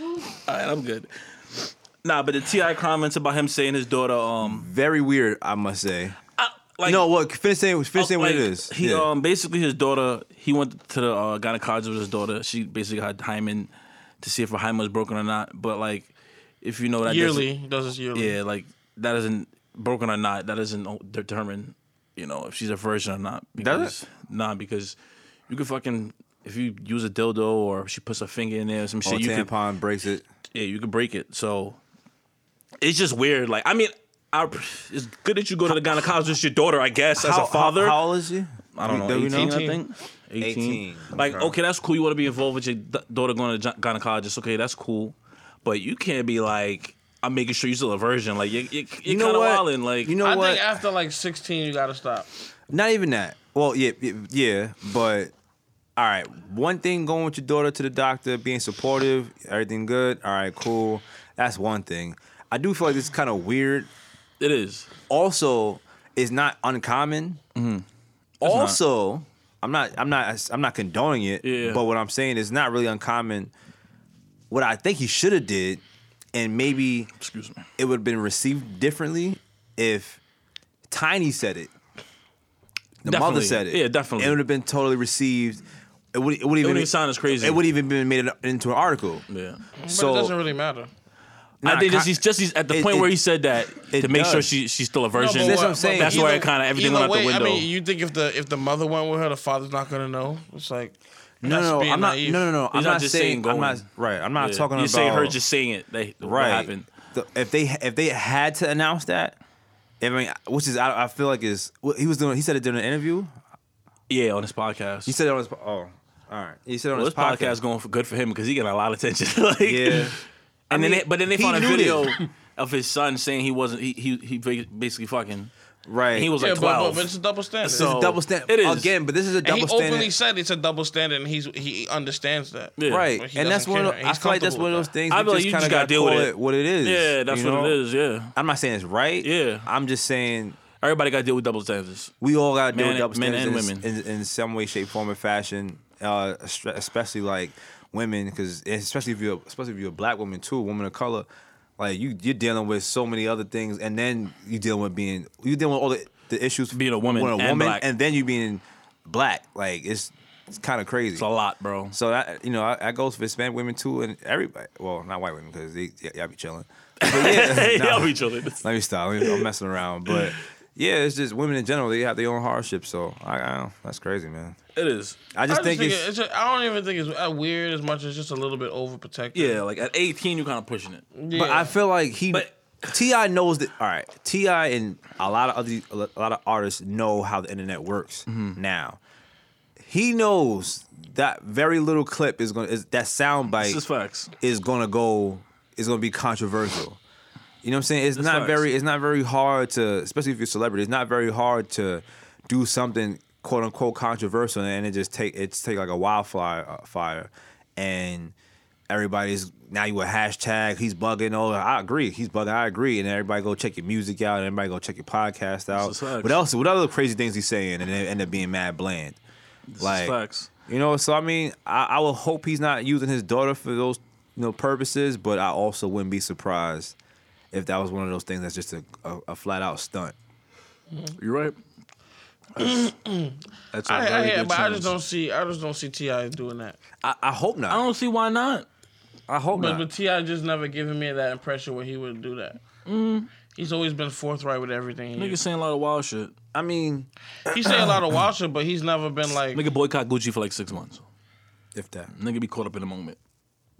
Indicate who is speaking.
Speaker 1: right, I'm good. Nah, but the Ti comments about him saying his daughter, um,
Speaker 2: Very weird, I must say.
Speaker 1: like oh,
Speaker 2: no, what? Finish saying, finish saying what it
Speaker 1: like,
Speaker 2: is.
Speaker 1: He
Speaker 2: yeah. Oh,
Speaker 1: um basically his daughter. He went to the uh, gynecologist with his daughter. She basically had hymen to see if her hymen was broken or not. But like, if you know that
Speaker 3: Yearly. He does this yearly.
Speaker 1: doesn't- yeah, like that isn't broken or not. That doesn't determine, you know, if she's a virgin or not. Because, Nah, because You could fucking if you use a dildo or she puts her finger in there or some
Speaker 2: Oh,
Speaker 1: shit, you could
Speaker 2: tampon breaks it.
Speaker 1: yeah, you could break it. So it's just weird. Like I mean, I, it's good that you go to the gynecologist with your daughter, I guess, as a father.
Speaker 2: How, how old is she?
Speaker 1: I don't know,
Speaker 2: Do we
Speaker 1: 18,
Speaker 2: know?
Speaker 1: I think. 18.
Speaker 2: 18,
Speaker 1: Like,
Speaker 2: okay.
Speaker 1: okay, that's cool. You want to be involved with your d- daughter going to gy- gynecologist. Okay, that's cool. But you can't be like, I'm making sure you're still a virgin. Like, you're, you're, you're
Speaker 2: You know
Speaker 1: kind of
Speaker 2: what?
Speaker 1: wilding. Like,
Speaker 2: You know
Speaker 3: I
Speaker 2: what?
Speaker 3: think after like 16, you gotta stop.
Speaker 2: Not even that. Well, yeah, y- yeah, but all right. One thing going with your daughter to the doctor, being supportive, everything good. All right, cool. That's one thing. I do feel like this is kind of weird.
Speaker 1: it is.
Speaker 2: Also, it's not uncommon.
Speaker 1: Mm-hmm.
Speaker 2: Also, I'm not, I'm not, I'm not condoning it.
Speaker 1: Yeah.
Speaker 2: But what I'm saying is not really uncommon. What I think he should have did, and maybe
Speaker 1: Excuse me.
Speaker 2: it would have been received differently if Tiny said it. The mother
Speaker 1: Definitely.
Speaker 2: said it.
Speaker 1: Yeah, definitely.
Speaker 2: It would have been totally received. It would. It would
Speaker 1: It
Speaker 2: even.
Speaker 1: wouldn't even sound as crazy.
Speaker 2: It would even been made into an article.
Speaker 1: Yeah.
Speaker 3: But
Speaker 2: So
Speaker 3: it doesn't really matter.
Speaker 2: Nah,
Speaker 1: I think just,
Speaker 2: con-
Speaker 1: he's just he's at the
Speaker 2: it-
Speaker 1: point where
Speaker 2: it-
Speaker 1: he said that
Speaker 2: it
Speaker 1: to make sure
Speaker 2: does.
Speaker 1: she she's still a
Speaker 3: No,
Speaker 1: virgin.
Speaker 3: but
Speaker 2: That's what I'm
Speaker 3: but
Speaker 2: saying.
Speaker 1: That's why
Speaker 3: either-
Speaker 1: it kinda- everything
Speaker 3: either
Speaker 1: went out the
Speaker 3: way, I
Speaker 1: window.
Speaker 3: mean, you think if the if the mother went with her, the father's not gonna know? It's like
Speaker 2: no,
Speaker 3: that's
Speaker 2: no,
Speaker 3: being
Speaker 2: I'm not.
Speaker 3: naive.
Speaker 2: No, no, no. I'm
Speaker 1: not
Speaker 2: not
Speaker 1: just
Speaker 2: saying.
Speaker 1: saying
Speaker 2: I'm not
Speaker 1: going.
Speaker 2: right. I'm not
Speaker 1: Yeah.
Speaker 2: talking
Speaker 1: you
Speaker 2: about.
Speaker 1: say her just saying it. That
Speaker 2: right.
Speaker 1: what happened.
Speaker 2: The- if they if they had to announce that, I mean, which is I, I feel like is what he was doing. He said it during an interview.
Speaker 1: Yeah, on his podcast.
Speaker 2: He said it on his. po- Oh, all right. He said it on
Speaker 1: well,
Speaker 2: his
Speaker 1: this podcast going for good for him because he getting a lot of attention. like,
Speaker 2: Yeah.
Speaker 1: And then,
Speaker 2: mean,
Speaker 1: they, but then they
Speaker 2: he
Speaker 1: found a
Speaker 2: knew
Speaker 1: video
Speaker 2: this.
Speaker 1: of his son saying he wasn't. He he, he ba- basically fucking.
Speaker 2: Right.
Speaker 1: He was
Speaker 3: Yeah,
Speaker 1: like
Speaker 3: but- but,
Speaker 1: twelve.
Speaker 3: but it's a double standard.
Speaker 2: This is
Speaker 1: So-
Speaker 2: a double standard.
Speaker 1: It is.
Speaker 2: again, but this is a
Speaker 3: And
Speaker 2: double
Speaker 3: he
Speaker 2: standard.
Speaker 3: openly said it's a double standard, and he's he understands that.
Speaker 1: Yeah.
Speaker 2: Right,
Speaker 3: But he
Speaker 2: and that's
Speaker 3: doesn't
Speaker 2: one. Of,
Speaker 3: care.
Speaker 2: I
Speaker 3: He's
Speaker 2: feel like that's
Speaker 3: comfortable
Speaker 2: one of
Speaker 3: with
Speaker 2: those
Speaker 3: that.
Speaker 2: things.
Speaker 1: I
Speaker 2: I
Speaker 1: feel like
Speaker 2: just
Speaker 1: you
Speaker 2: kind
Speaker 1: just
Speaker 2: of
Speaker 1: gotta
Speaker 2: got to
Speaker 1: deal
Speaker 2: call
Speaker 1: with
Speaker 2: it.
Speaker 1: it.
Speaker 2: what it is.
Speaker 1: yeah, that's
Speaker 2: you know?
Speaker 1: what it is. Yeah,
Speaker 2: I'm not saying it's right.
Speaker 1: Yeah.
Speaker 2: I'm just saying
Speaker 1: everybody got to deal with double standards.
Speaker 2: we all got to deal
Speaker 1: Men-
Speaker 2: with double
Speaker 1: men and
Speaker 2: standards in, in, in some way, shape, form, or fashion. Uh, estre- especially like women, because especially if you're especially if you're a black woman too, a woman of color, like you you're dealing with so many other things, and then you dealing with being you dealing with all the, the issues
Speaker 1: Being a woman
Speaker 2: with a
Speaker 1: and
Speaker 2: woman,
Speaker 1: black.
Speaker 2: and then you being black. Like it's it's kind of crazy.
Speaker 1: It's a lot, bro.
Speaker 2: So that you know, I, I goes for Hispanic women too, and everybody. Well, not white women because they y- y'all be chilling. But yeah,
Speaker 1: Hey,
Speaker 2: nah,
Speaker 1: y'all be chilling.
Speaker 2: let me stop. Let me- I'm messing around, but yeah, it's just women in general. They have their own hardships, so I, I don't, that's crazy, man.
Speaker 1: It is.
Speaker 2: I
Speaker 3: I
Speaker 2: just think it's,
Speaker 3: it's a, I don't even think it's uh, weird as much as just a little bit overprotective.
Speaker 1: Yeah, like at eighteen, you kind of pushing it.
Speaker 2: but I feel like he.
Speaker 1: But-
Speaker 2: Ti knows that. All right, Ti and a lot of other a lot of artists know how the internet works
Speaker 1: Mm-hmm.
Speaker 2: now. He knows that very little clip is gonna is that sound bite.
Speaker 1: This is facts.
Speaker 2: is gonna go is gonna be controversial. You know what I'm saying? It's
Speaker 1: That's
Speaker 2: not
Speaker 1: facts.
Speaker 2: very it's not very hard to especially if you're a celebrity, it's not very hard to do something quote unquote controversial and it just take it's take like a wildfire uh, fire and everybody's now you a hashtag he's bugging oh I agree he's bugging I agree and everybody go check your music out and everybody go check your podcast out
Speaker 1: is facts.
Speaker 2: what else what other crazy things he's saying and they end up being mad bland
Speaker 1: This is facts.
Speaker 2: you know, so I mean, I, I would hope he's not using his daughter for those you know purposes, but I also wouldn't be surprised if that was one of those things that's just a, a, a flat out stunt.
Speaker 1: You're right. That's, that's a
Speaker 3: I, I
Speaker 1: very
Speaker 3: hear,
Speaker 1: good
Speaker 3: but I
Speaker 1: challenge.
Speaker 3: just don't see. I just don't see Ti doing that.
Speaker 2: I, I hope not.
Speaker 1: I don't see why not.
Speaker 2: I hope
Speaker 3: But,
Speaker 2: not.
Speaker 3: but Ti just never given me that impression where he would do that.
Speaker 2: Mm-hmm.
Speaker 3: He's always been forthright with everything. He,
Speaker 1: Nigga saying a lot of wild shit.
Speaker 2: I mean,
Speaker 3: he say a lot of wild shit, but he's never been like.
Speaker 1: Nigga boycott Gucci for like six months.
Speaker 2: if that
Speaker 1: Nigga be caught up in the moment.